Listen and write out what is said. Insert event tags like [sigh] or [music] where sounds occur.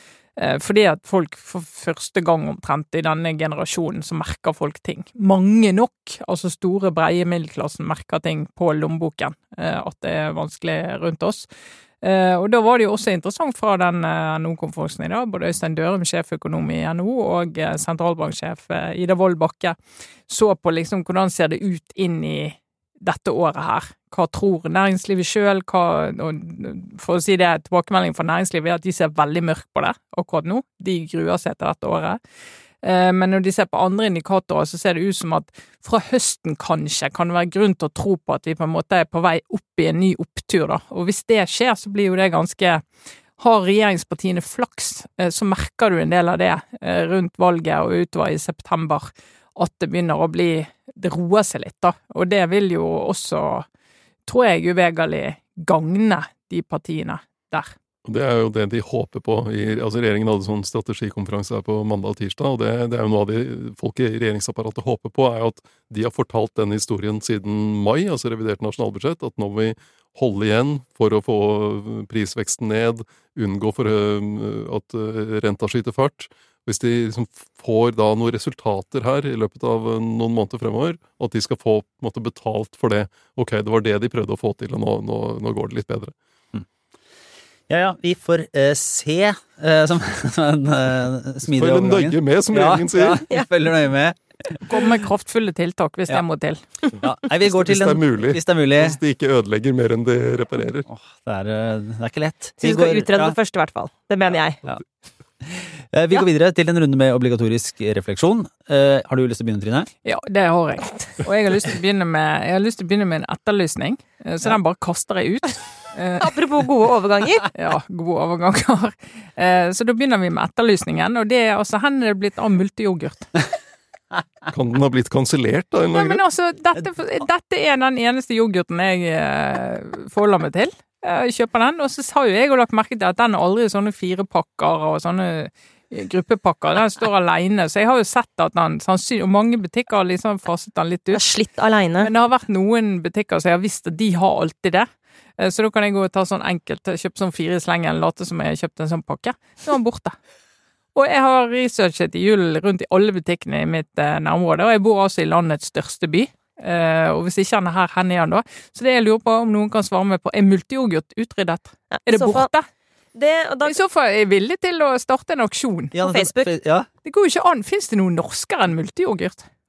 Eh, Fordi at folk for første gang omtrent i denne generasjonen så merker folk ting. Mange nok, altså store, breie middelklassen, merker ting på lommeboken. eh, At det er vanskelig rundt oss. Eh, og da var det jo også interessant fra den eh, NHO-konferansen i dag, både Øystein Dørum, sjeføkonom i NHO, og eh, sentralbanksjef Ida Wold Bakke, så på liksom hvordan ser det ut inn i dette året her. Hva tror næringslivet sjøl? For å si det, tilbakemeldingen fra næringslivet er at de ser veldig mørkt på det akkurat nå. De gruer seg til dette året. Eh, Men når de ser på andre indikatorer, så ser det ut som at fra høsten kanskje kan det være grunn til å tro på at vi på en måte er på vei opp i en ny opptur, da. Og hvis det skjer, så blir jo det ganske Har regjeringspartiene flaks, eh, så merker du en del av det eh, rundt valget og utover i september, at det begynner å bli Det roer seg litt, da. Og det vil jo også, tror jeg, uvegerlig gagne de partiene der. Og Det er jo det de håper på. I, altså Regjeringen hadde sånn strategikonferanse her på mandag og tirsdag, og det, det er jo noe av det folk i regjeringsapparatet håper på, er jo at de har fortalt den historien siden mai, altså revidert nasjonalbudsjett, at nå må vi holde igjen for å få prisveksten ned, unngå for, øh, at øh, renta skyter fart. Hvis de liksom får da noen resultater her i løpet av øh, noen måneder fremover, at de skal få måte, betalt for det Ok, det var det de prøvde å få til, og nå, nå, nå går det litt bedre. Ja ja, vi får uh, se, uh, som, [laughs] som en uh, smidig Følg nøye med, som regjeringen ja, sier. Ja, følger nøye med. Kom med kraftfulle tiltak hvis Ja. det må til. Ja. Nei, vi går Hvis det er den mulig. Hvis det er mulig. Hvis de ikke ødelegger mer enn de reparerer. Åh, det, er, eh, det er ikke lett. Så vi skal går- utrede ja. det første, i hvert fall. Det mener jeg. Vi går videre til en runde med obligatorisk refleksjon. Har du lyst til å begynne, Trine? Ja, det har jeg. Og jeg har lyst til å begynne med, jeg har lyst til å begynne med en etterlysning, så den bare kaster jeg ut. Eh, Apropos gode overganger. [laughs] Ja, gode overganger. Eh, Så da begynner vi med etterlysningen, og det er altså hvor er det blitt av multeyoghurt? [laughs] Kan den ha blitt kansellert, da? annen men altså, dette, dette er den eneste yoghurten jeg eh, forholder meg til. Jeg kjøper den, og så har jo jeg jo lagt merke til at den er aldri sånne firepakker og sånne gruppepakker. Den står alene, så jeg har jo sett at den sannsynlig Og mange butikker har liksom faset den litt ut. slitt aleine. Men det har vært noen butikker som jeg har visst at de har alltid det. Eh, Så da kan jeg gå og ta sånn enkelt, kjøpe sånn fire i slengen, late som jeg har kjøpt en sånn pakke. Så er den borte. Og jeg har researchet i julen rundt i alle butikkene i mitt eh, nærområde, og jeg bor altså i landets største by. Uh, og hvis ikke han er her, hvor er han da? Så det jeg lurer på om noen kan svare meg på, er multiyoghurt utryddet? Ja, Er det så borte? Det, og da, I så fall er jeg villig til å starte en aksjon. Ja, På Facebook. Ja, Det går jo ikke an. Fins det noe norskere enn multeyoghurt?